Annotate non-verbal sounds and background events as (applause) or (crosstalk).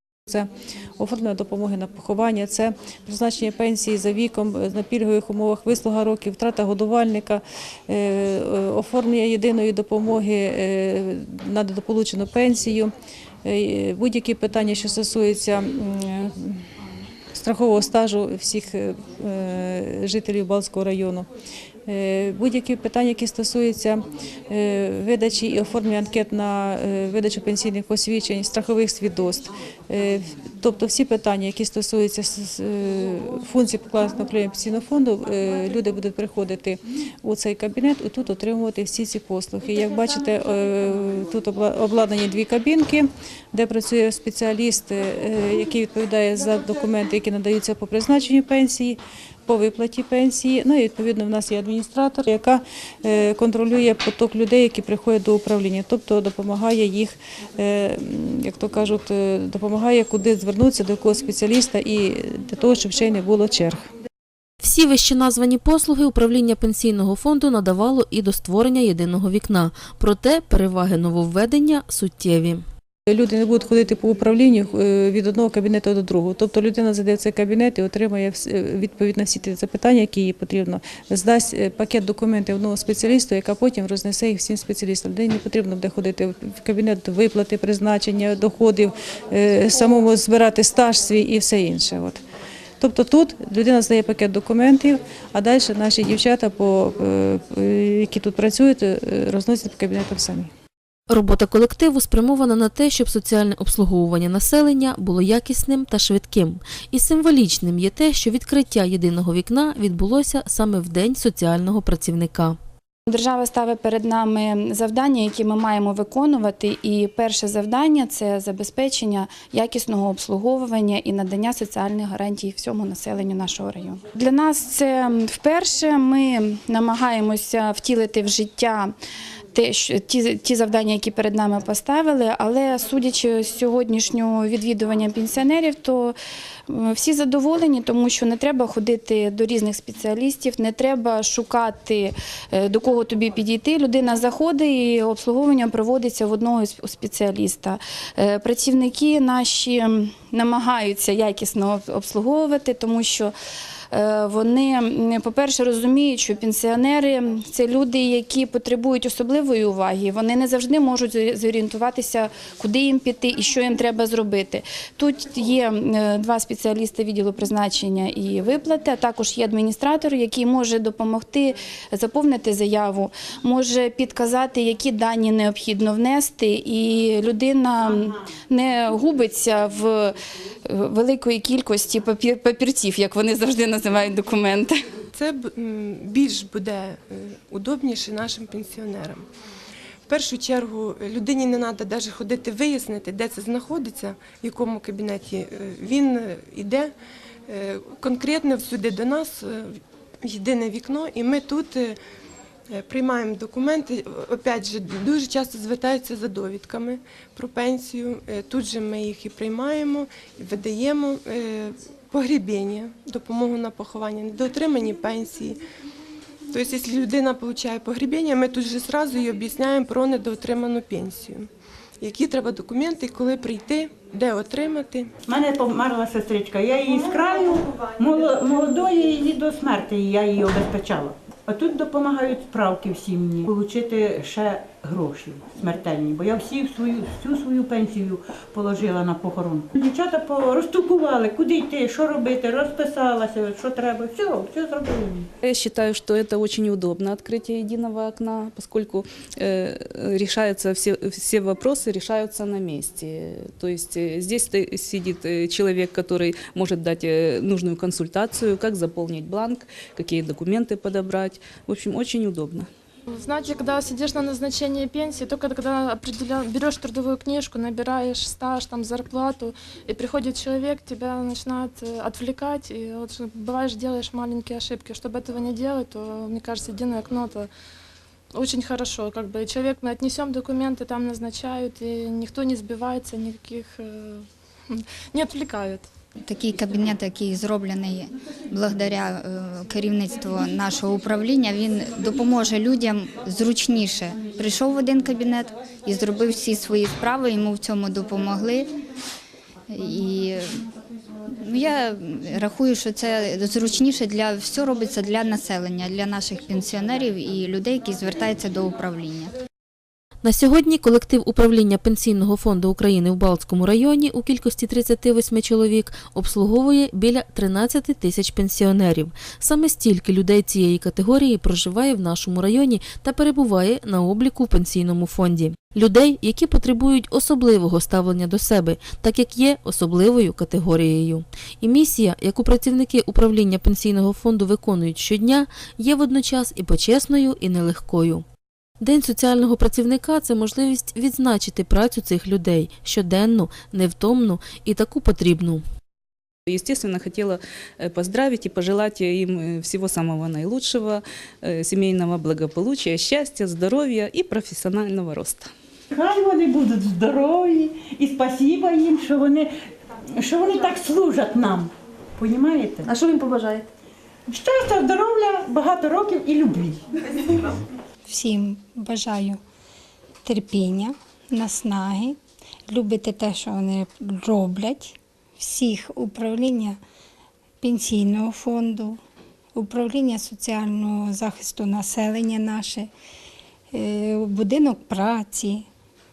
Це оформлення допомоги на поховання, це призначення пенсії за віком е, на пільгових умовах, вислуга років, втрата годувальника, е, е, оформлення єдиної допомоги на недополучену пенсію, будь-які питання, що стосуються страхового стажу всіх жителів Балтського району. Е, Будь-які питання, які стосуються е, видачі і оформлення анкет на е, видачу пенсійних посвідчень, страхових свідоцтв, тобто всі питання, які стосуються функцій покладених управління пенсійного фонду, люди будуть приходити у цей кабінет і тут отримувати всі ці послуги. Як бачите, тут обла- обладнані дві кабінки, де працює спеціаліст, який відповідає за документи, які надаються по призначенню пенсії по виплаті пенсії. Ну і відповідно в нас є адміністратор, яка е, контролює поток людей, які приходять до управління, тобто допомагає їх, е, як то кажуть, е, допомагає куди звернутися до якого спеціаліста і для того, щоб ще й не було черг. Всі вище названі послуги управління пенсійного фонду надавало і до створення єдиного вікна. Проте переваги нововведення суттєві. Люди не будуть ходити по управлінню е, від одного кабінету до другого. Тобто людина зайде в цей кабінет і отримає е, відповідь на всі ті запитання, які їй потрібно. Здасть е, пакет документів одного спеціалісту, яка потім рознесе їх всім спеціалістам. Людині не потрібно буде ходити в кабінет виплати, призначення, доходів, самому збирати стаж свій і все інше. От. Тобто тут людина здає пакет документів, а далі наші дівчата, які тут працюють, розносять по кабінетам самі. Робота колективу спрямована на те, щоб соціальне обслуговування населення було якісним та швидким. І символічним є те, що відкриття єдиного вікна відбулося саме в день соціального працівника. Держава ставить перед нами завдання, які ми маємо виконувати. І перше завдання це забезпечення якісного обслуговування і надання соціальних гарантій всьому населенню нашого району. Для нас це вперше ми намагаємося втілити в життя. Те, що ті, ті завдання, які перед нами поставили, але судячи з сьогоднішнього відвідування пенсіонерів, то всі задоволені, тому що не треба ходити до різних спеціалістів, не треба шукати е, до кого тобі підійти. Людина заходить і обслуговування проводиться в одного із- спеціаліста. Е, Працівники наші намагаються якісно обслуговувати, тому що. Е, Вони, по-перше, розуміють, що пенсіонери це люди, які потребують особливої уваги. Вони не завжди можуть зорієнтуватися, куди їм піти і що їм треба зробити. Тут є е, два спеціалісти відділу призначення і виплати, а також є адміністратор, який може допомогти заповнити заяву, може підказати, які дані необхідно внести, і людина не губиться в е, великої кількості папір- папірців, як вони завжди називають документи. Це більш буде е, удобніше нашим пенсіонерам. В першу чергу людині не треба навіть ходити вияснити, де це знаходиться, в якому кабінеті. Е, Він йде конкретно всюди до нас е, в єдине вікно, і ми тут е, е, приймаємо документи. Опять же, дуже часто звертаються за довідками про пенсію. Е, Тут же ми їх і приймаємо, і видаємо е, погрібіння, допомогу на поховання, недоотримані пенсії. Тобто, якщо людина отримує погрібіння, ми тут же одразу їй об'ясняємо про недоотриману пенсію. Які треба документи, коли прийти, де отримати. У мене померла сестричка. Я її з краю моло- молодої і до смерті я її обезпечала. А тут допомагають справки всі мені отримати ще гроші смертельні, бо я всі свою, всю свою пенсію положила на похорон. Дівчата розтукували, куди йти, що робити, розписалася, що треба. Все, все зробили. Я вважаю, що це дуже удобно відкриття єдиного окна, оскільки э, решаются все, все вопросы на месте. То есть э, здесь сидит э, человек, который может дать э, нужную консультацию, как заполнить бланк, какие документы подобрать. В общем, очень удобно. Знаете, когда сидишь на назначении пенсии, только когда определя... берешь трудовую книжку, набираешь стаж, там, зарплату, и приходит человек, тебя начинает э, отвлекать, и вот бываешь, делаешь маленькие ошибки. Чтобы этого не делать, то, мне кажется, единое окно-то очень хорошо. Как бы человек, мы отнесем документы, там назначают, и никто не сбивается, никаких э, (laughs) не отвлекают. Такий кабінет, який зроблений благодаря е, керівництву нашого управління, він допоможе людям зручніше. Прийшов в один кабінет і зробив всі свої справи, йому в цьому допомогли. І ну, я рахую, що це зручніше для все робиться для населення, для наших пенсіонерів і людей, які звертаються до управління. На сьогодні колектив управління Пенсійного фонду України в Балтському районі у кількості 38 чоловік обслуговує біля 13 тисяч пенсіонерів. Саме стільки людей цієї категорії проживає в нашому районі та перебуває на обліку в пенсійному фонді. Людей, які потребують особливого ставлення до себе, так як є особливою категорією. І місія, яку працівники управління пенсійного фонду виконують щодня, є водночас і почесною, і нелегкою. День соціального працівника це можливість відзначити працю цих людей щоденну, невтомну і таку потрібну. Естественно, хотела э, поздравить и пожелать им э, всего самого наилучшего, э, семейного благополучия, счастья, здоровья и профессионального роста. Хай вони будуть здорові і спасіба їм, що вони що вони так служать нам. Понімаєте? А що їм побажаєте? Щастя, здоров'я, багато років і любві. Всім бажаю терпіння, наснаги, любити те, що вони роблять, всіх управління пенсійного фонду, управління соціального захисту населення наше, е, будинок праці,